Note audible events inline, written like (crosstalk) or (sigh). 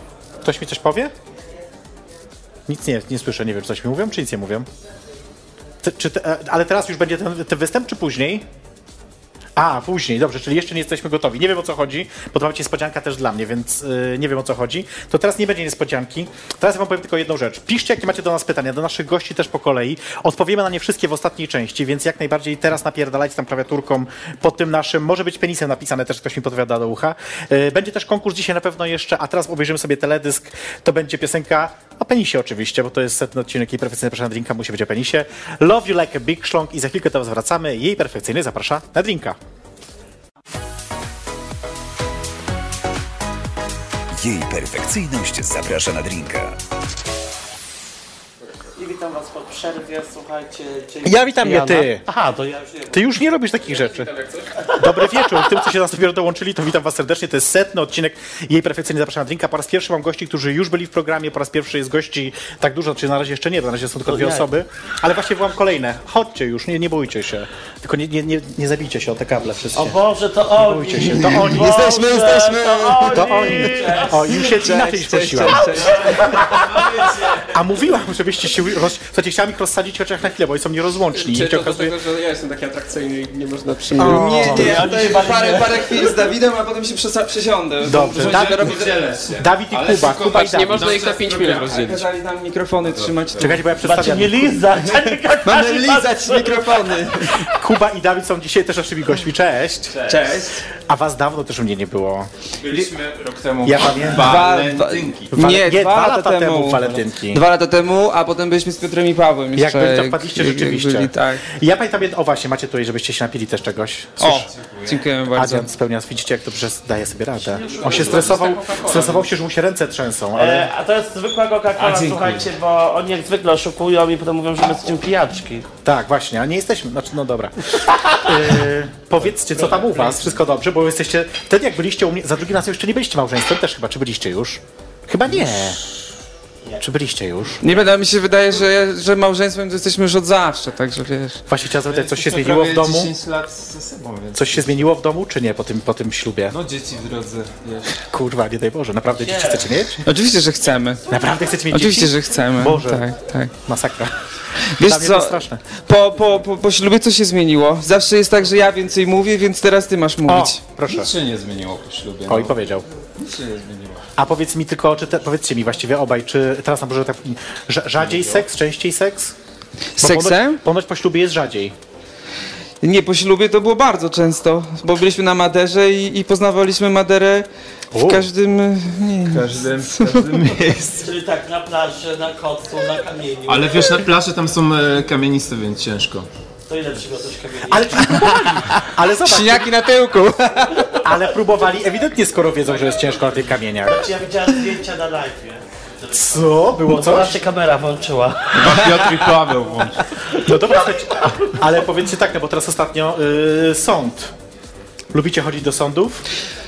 Ktoś mi coś powie? Nic nie, nie słyszę, nie wiem, czy coś mi mówią, czy nic nie mówią. Te- czy te, e, ale teraz już będzie ten, ten występ, czy później? A, później, dobrze, czyli jeszcze nie jesteśmy gotowi. Nie wiem o co chodzi, bo to ma być niespodzianka też dla mnie, więc y, nie wiem o co chodzi. To teraz nie będzie niespodzianki. Teraz ja wam powiem tylko jedną rzecz. Piszcie, jakie macie do nas pytania, do naszych gości też po kolei. Odpowiemy na nie wszystkie w ostatniej części, więc jak najbardziej teraz napierdalajcie tam klawiaturką pod tym naszym, może być penisem napisane też, ktoś mi podpowiada do ucha. Y, będzie też konkurs dzisiaj na pewno jeszcze, a teraz obejrzymy sobie teledysk. To będzie piosenka o penisie oczywiście, bo to jest setny odcinek Jej Perfekcyjny Zaprasza na Drinka, musi być o penisie. Love You Like a Big Schlong i za chwilkę to zwracamy. Jej Perfekcyjny Zaprasza na Drinka. Jej perfekcyjność zaprasza na drinka. I witam was po przerwie, słuchajcie. dzień Ja witam, nie Jana. ty. Aha, to ja już nie Ty już nie robisz takich rzeczy. Dobry wieczór. Tym, co się do nas dopiero dołączyli, to witam was serdecznie. To jest setny odcinek Jej Perfekcyjnie Zapraszam na Drinka. Po raz pierwszy mam gości, którzy już byli w programie, po raz pierwszy jest gości tak dużo, czy na razie jeszcze nie, bo na razie są tylko dwie ja. osoby. Ale właśnie wołam kolejne. Chodźcie już, nie, nie bójcie się. Tylko nie, nie, nie, nie zabijcie się o te kable wszystkie. O Boże, to oni! bójcie się, to oni. Boże, Jesteśmy, jesteśmy! To oni! To oni. O, już się inaczej już prosiłem. A mówiłam, żebyście się... Roz... Słuchajcie, chciałam ich rozsadzić chociaż na chwilę, bo oni są nierozłączni. Czy I się to okazuje... dlatego, że ja jestem taki atrakcyjny i nie można przy mnie... Nie, nie, ja tutaj bardziej- parę, parę chwil z Dawidem, a potem się przesa- przesiądę. Dobrze, Tak, Bo Dawid- będziemy robić Dawid i Kuba, Kuba i Nie Dawid. można ich na 5 minut rozdzielić. Kazali nam mikrofony trzymać. Czekajcie, bo ja Macie przedstawiam. Znaczy, nie lizać, (laughs) Mamy lizać mikrofony. Kuba i Dawid są dzisiaj też naszymi gośćmi. Cześć. Cześć. A was dawno też u mnie nie było. Byliśmy rok temu Ja pamiętam. walentynki. Wale- Nie, dwa, lata temu. walentynki. Dwa lata temu, a potem byliśmy z Piotrem i Pawłem Jak jeszcze. wy tam wpadliście jak rzeczywiście. byli, tak. Ja pamiętam, jed- o właśnie, macie tutaj, żebyście się napili też czegoś. O, dziękujemy bardzo. Adrian spełnia, widzicie jak dobrze daje sobie radę. On się stresował, stresował się, że mu się ręce trzęsą, ale... E, A to jest zwykła Coca-Cola, słuchajcie, bo oni jak zwykle oszukują i potem mówią, że my jesteśmy pijaczki. Tak, właśnie, a nie jesteśmy, znaczy, no dobra. E, powiedzcie, co tam u was, wszystko dobrze, bo jesteście... Wtedy jak byliście u mnie, za drugim razem jeszcze nie byliście małżeństwem też chyba, czy byliście już? Chyba nie. Czy byliście już? Nie będę, mi się wydaje, że, że małżeństwem to jesteśmy już od zawsze, także wiesz. Właśnie chciałem zapytać, coś się zmieniło w domu? 10 lat ze sobą, więc. Coś się zmieniło w domu, czy nie po tym, po tym ślubie? No dzieci w drodze, wiesz. Kurwa, nie daj Boże, naprawdę dzieci chcecie mieć? Oczywiście, że chcemy. Naprawdę chcecie mieć Oczywiście, dzieci? że chcemy. Boże. Tak, tak. Masakra. Wiesz Dla mnie to co, straszne. po, po, po, po ślubie co się zmieniło? Zawsze jest tak, że ja więcej mówię, więc teraz ty masz O, mówić. proszę. Nic się nie zmieniło po ślubie. Oj, powiedział. Nic się nie zmieniło. A powiedz mi tylko, czy te, powiedzcie mi właściwie obaj, czy teraz na Boże tak rza- rzadziej seks, częściej seks? Z Bo Seksem? Ponoć, ponoć po ślubie jest rzadziej. Nie, po ślubie to było bardzo często, bo byliśmy na Maderze i, i poznawaliśmy Maderę w U. każdym... Nie, W każdym, w każdym miejscu. Czyli tak na plaży, na kocu, na kamieniu. Ale wiesz, na plaży tam są e, kamieniste, więc ciężko. To ile przygotujesz kamieni? Ale czy nie próbowali? Ale zobacz, Siniaki na (laughs) tyłku. ale próbowali ewidentnie, skoro wiedzą, że jest ciężko na tych kamieniach. Znaczy, Ja widziałem zdjęcia na live. Co? Było To coś? nasza kamera włączyła. Chyba Piotr i Paweł włączyli. No dobra, słuchajcie, ale powiedzcie tak, no bo teraz ostatnio yy, sąd. Lubicie chodzić do sądów?